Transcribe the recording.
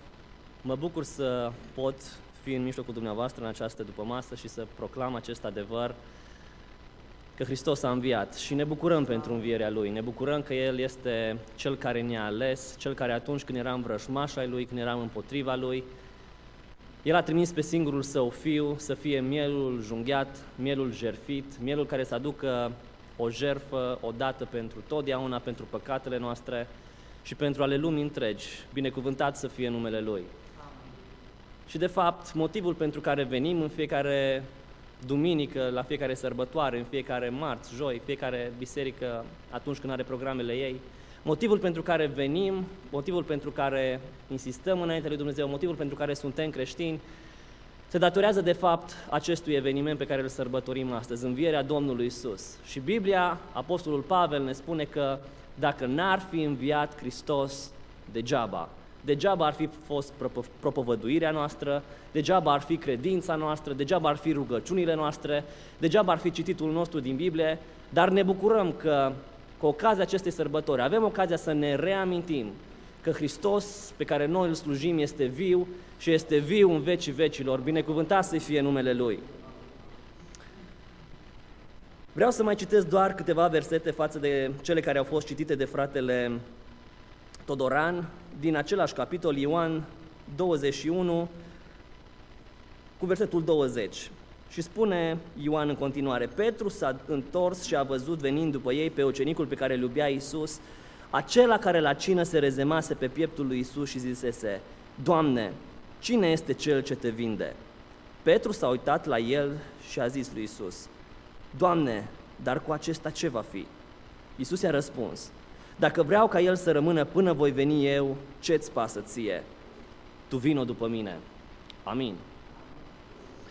Mă bucur să pot fi în mijlocul dumneavoastră în această dupămasă și să proclam acest adevăr că Hristos a înviat. Și ne bucurăm pentru învierea Lui, ne bucurăm că El este Cel care ne-a ales, Cel care atunci când eram vrășmaș ai Lui, când eram împotriva Lui, El a trimis pe singurul Său Fiu să fie mielul junghiat, mielul jerfit, mielul care să aducă o jerfă odată pentru totdeauna, pentru păcatele noastre și pentru ale lumii întregi. Binecuvântat să fie numele Lui. Și de fapt, motivul pentru care venim în fiecare duminică, la fiecare sărbătoare, în fiecare marți, joi, fiecare biserică, atunci când are programele ei, motivul pentru care venim, motivul pentru care insistăm înainte lui Dumnezeu, motivul pentru care suntem creștini, se datorează de fapt acestui eveniment pe care îl sărbătorim astăzi, învierea Domnului Isus. Și Biblia, Apostolul Pavel ne spune că dacă n-ar fi înviat Hristos, degeaba. Degeaba ar fi fost propovăduirea noastră, degeaba ar fi credința noastră, degeaba ar fi rugăciunile noastre, degeaba ar fi cititul nostru din Biblie, dar ne bucurăm că cu ocazia acestei sărbători avem ocazia să ne reamintim că Hristos pe care noi îl slujim este viu și este viu în vecii vecilor. Binecuvântat să fie numele Lui. Vreau să mai citesc doar câteva versete față de cele care au fost citite de fratele Todoran, din același capitol, Ioan 21, cu versetul 20. Și spune Ioan în continuare, Petru s-a întors și a văzut venind după ei pe ucenicul pe care îl iubea Iisus, acela care la cină se rezemase pe pieptul lui Isus și zisese, Doamne, cine este cel ce te vinde? Petru s-a uitat la el și a zis lui Isus, Doamne, dar cu acesta ce va fi? Isus i-a răspuns, Dacă vreau ca el să rămână până voi veni eu, ce-ți pasă ție? Tu vino după mine. Amin.